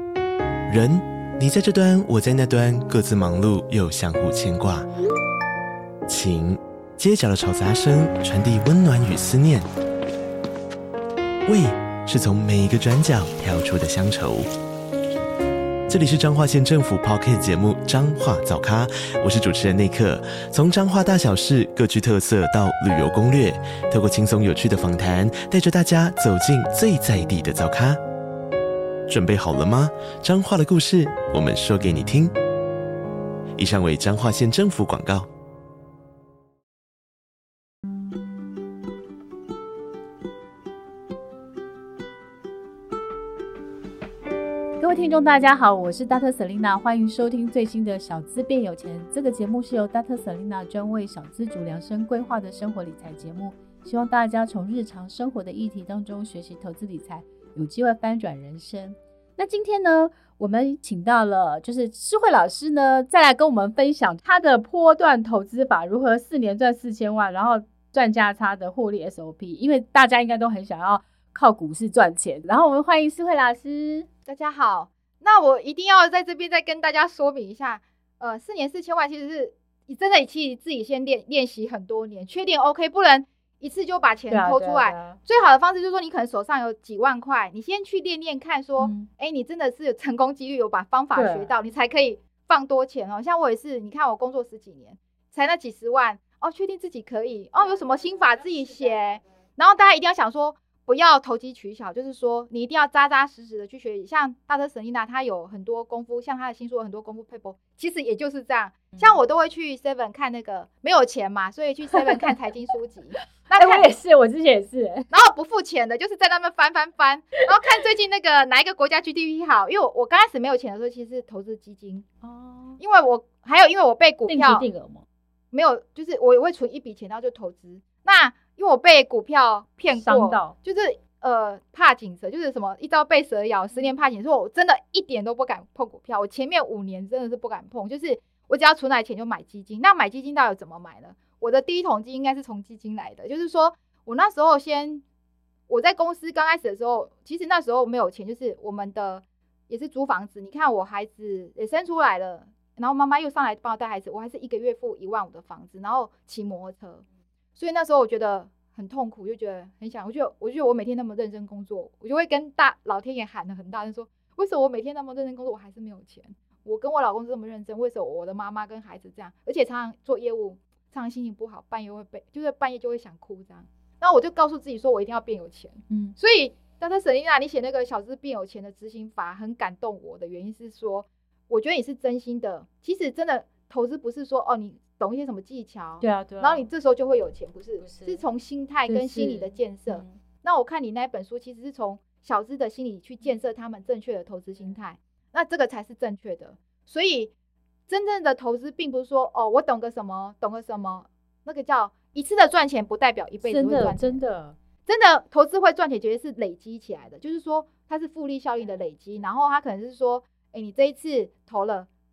人，你在这端，我在那端，各自忙碌又相互牵挂。情，街角的吵杂声传递温暖与思念。味，是从每一个转角跳出的乡愁。这里是彰化县政府 p o c k t 节目《彰化早咖》，我是主持人内克。从彰化大小事各具特色到旅游攻略，透过轻松有趣的访谈，带着大家走进最在地的早咖。准备好了吗？彰化的故事，我们说给你听。以上为彰化县政府广告。各位听众，大家好，我是 Dr. Selina，欢迎收听最新的《小资变有钱》。这个节目是由 Dr. Selina 专为小资主量身规划的生活理财节目，希望大家从日常生活的议题当中学习投资理财，有机会翻转人生。那今天呢，我们请到了就是诗慧老师呢，再来跟我们分享他的波段投资法，如何四年赚四千万，然后赚价差的获利 SOP。因为大家应该都很想要靠股市赚钱，然后我们欢迎诗慧老师。大家好，那我一定要在这边再跟大家说明一下，呃，四年四千万其实是你真的其实自己先练练习很多年，缺点 OK，不能一次就把钱对啊抠出对啊来。对啊最好的方式就是说，你可能手上有几万块，你先去练练看，说嗯，哎、你真的是有成功几率有把方法对学到，你才可以放多钱哦。像我也是，你看我工作十几年，才那几十万哦，确定自己可以哦，有什么心法自己写。然后大家一定要想说，不要投机取巧，就是说你一定要扎扎实实的去学习。像大特神丽娜，她有很多功夫，像她的新书有很多功夫 paper，其实也就是这样。像我都会去 Seven 看那个没有钱嘛，所以去 Seven 看财经书籍。 那哎、看我也是，我之前也是、哎然后不付钱的，就是在那边翻翻翻，然后看最近那个哪一个国家 GDP 好。因为我我刚开始没有钱的时候，其实是投资基金， 哦，因为我还有因为我被股定期票定额嘛，没有，就是我也会存一笔钱，然后就投资。那因为我被股票骗伤过，到就是呃怕井蛇，就是什么一朝被蛇咬，十年怕井蛇。我真的一点都不敢碰股票，我前面五年真的是不敢碰，就是我只要存来钱就买基金。那买基金到底怎么买呢？我的第一桶金应该是从基金来的，就是说我那时候先我在公司刚开始的时候，其实那时候没有钱，就是我们的也是租房子。你看我孩子也生出来了，然后妈妈又上来帮我带孩子，我还是一个月付一万五的房子，然后骑摩托车，所以那时候我觉得很痛苦，就觉得很想，我就我就觉得我每天那么认真工作，我就会跟大老天爷喊的很大声说，为什么我每天那么认真工作，我还是没有钱？我跟我老公这么认真，为什么我的妈妈跟孩子这样？而且常常做业务，常常心情不好，半夜会被，就是半夜就会想哭这样。然后我就告诉自己说，我一定要变有钱。嗯，所以当时沈丽娜，你写那个小资变有钱的执行法很感动我的原因是说，我觉得你是真心的。其实真的投资不是说哦，你懂一些什么技巧，对啊对啊。哦然后你这时候就会有钱，不是？不是是从心态就跟心理是的建设。嗯那我看你那本书其实是从小资的心理去建设他们正确的投资心态，那这个才是正确的。所以真正的投资并不是说哦，我懂个什么，懂个什么，那个叫一次的赚钱不代表一辈子真会赚的钱。真的，真的投资会赚钱，绝对是累积起来的，就是说它是复利效应的累积。然后它可能是说，哎、你这一次投了